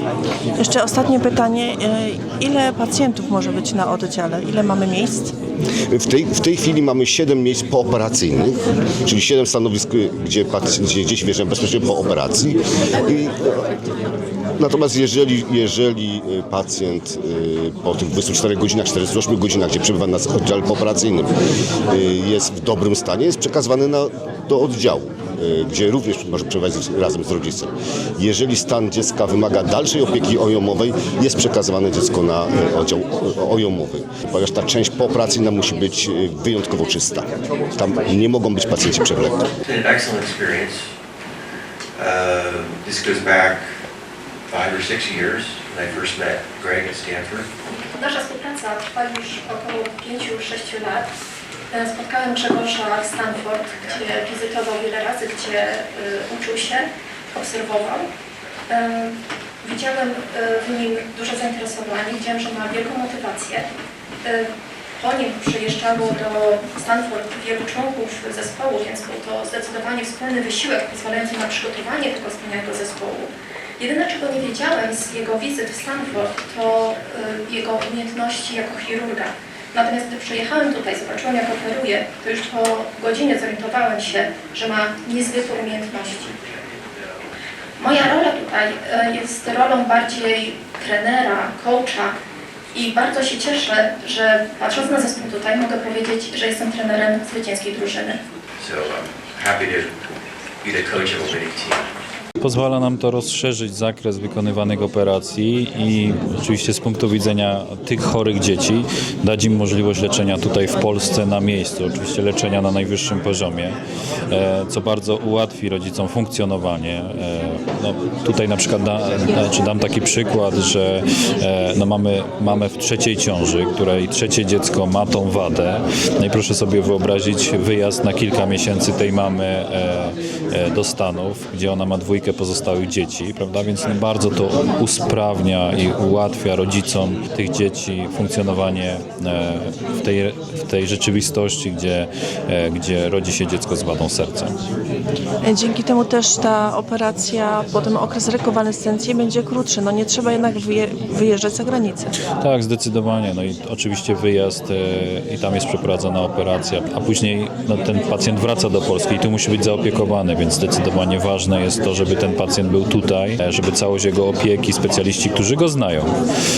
Jeszcze ostatnie pytanie. e, Ile pacjentów może być na oddziale? Ile mamy miejsc? W tej, w tej chwili mamy 7 miejsc pooperacyjnych, czyli 7 stanowisk, gdzie, gdzie dzieci wjeżdżają bezpośrednio po operacji. I, natomiast jeżeli, jeżeli y, pacjent y, po tych 24 godzinach, 48 godzinach, gdzie przebywa na oddziale pooperacyjnym, jest w dobrym stanie, jest przekazywany na, do oddziału. Y, Gdzie również może przebywać z- razem z rodzicem. Jeżeli stan dziecka wymaga dalszej opieki ojomowej, jest przekazywane dziecko na y, oddział y, ojomowy, ponieważ ta część pooperacyjna musi być wyjątkowo czysta. Tam nie mogą być pacjenci przewlekli. Uh, This goes back five or six years when I first met Greg at Stanford. Nasza współpraca trwa już około 5-6 lat. E, Spotkałem Grzegorza w Stanford, gdzie wizytował wiele razy, gdzie y, uczył się, obserwował. E, Widziałem w nim duże zainteresowanie, widziałem, że ma wielką motywację. E, Po nim przyjeżdżało do Stanford wielu członków zespołu, więc był to zdecydowanie wspólny wysiłek pozwalający na przygotowanie tego wspaniałego zespołu. Jedyne, czego nie wiedziałem z jego wizyt w Stanford, to jego umiejętności jako chirurga. Natomiast gdy przyjechałem tutaj, zobaczyłem jak operuje, to już po godzinie zorientowałem się, że ma niezwykłe umiejętności. Moja rola tutaj y, jest rolą bardziej trenera, coacha i bardzo się cieszę, że patrząc na zespół tutaj mogę powiedzieć, że jestem trenerem zwycięskiej drużyny. So I'm happy to be the coach of a winning team. Pozwala nam to rozszerzyć zakres wykonywanych operacji i oczywiście z punktu widzenia tych chorych dzieci dać im możliwość leczenia tutaj w Polsce na miejscu, oczywiście leczenia na najwyższym poziomie, e, co bardzo ułatwi rodzicom funkcjonowanie. E, No, tutaj na przykład da, da, czy dam taki przykład, że e, no mamy mamę w trzeciej ciąży, której trzecie dziecko ma tą wadę. No i proszę sobie wyobrazić wyjazd na kilka miesięcy tej mamy do Stanów, gdzie ona ma dwójkę dwójkę pozostałych dzieci, prawda? Więc no bardzo to usprawnia i ułatwia rodzicom tych dzieci funkcjonowanie e, w tej, w tej rzeczywistości, gdzie, e, gdzie rodzi się dziecko z wadą serca. E, Dzięki temu też ta operacja, potem okres rekonwalescencji będzie krótszy. No nie trzeba jednak wyje, wyjeżdżać za granicę. Tak, zdecydowanie. No i oczywiście wyjazd i tam jest przeprowadzona operacja, a później no, ten pacjent wraca do Polski i tu musi być zaopiekowany, więc zdecydowanie ważne jest to, żeby ten pacjent był tutaj, e, żeby całość jego opieki, specjaliści, którzy go znają,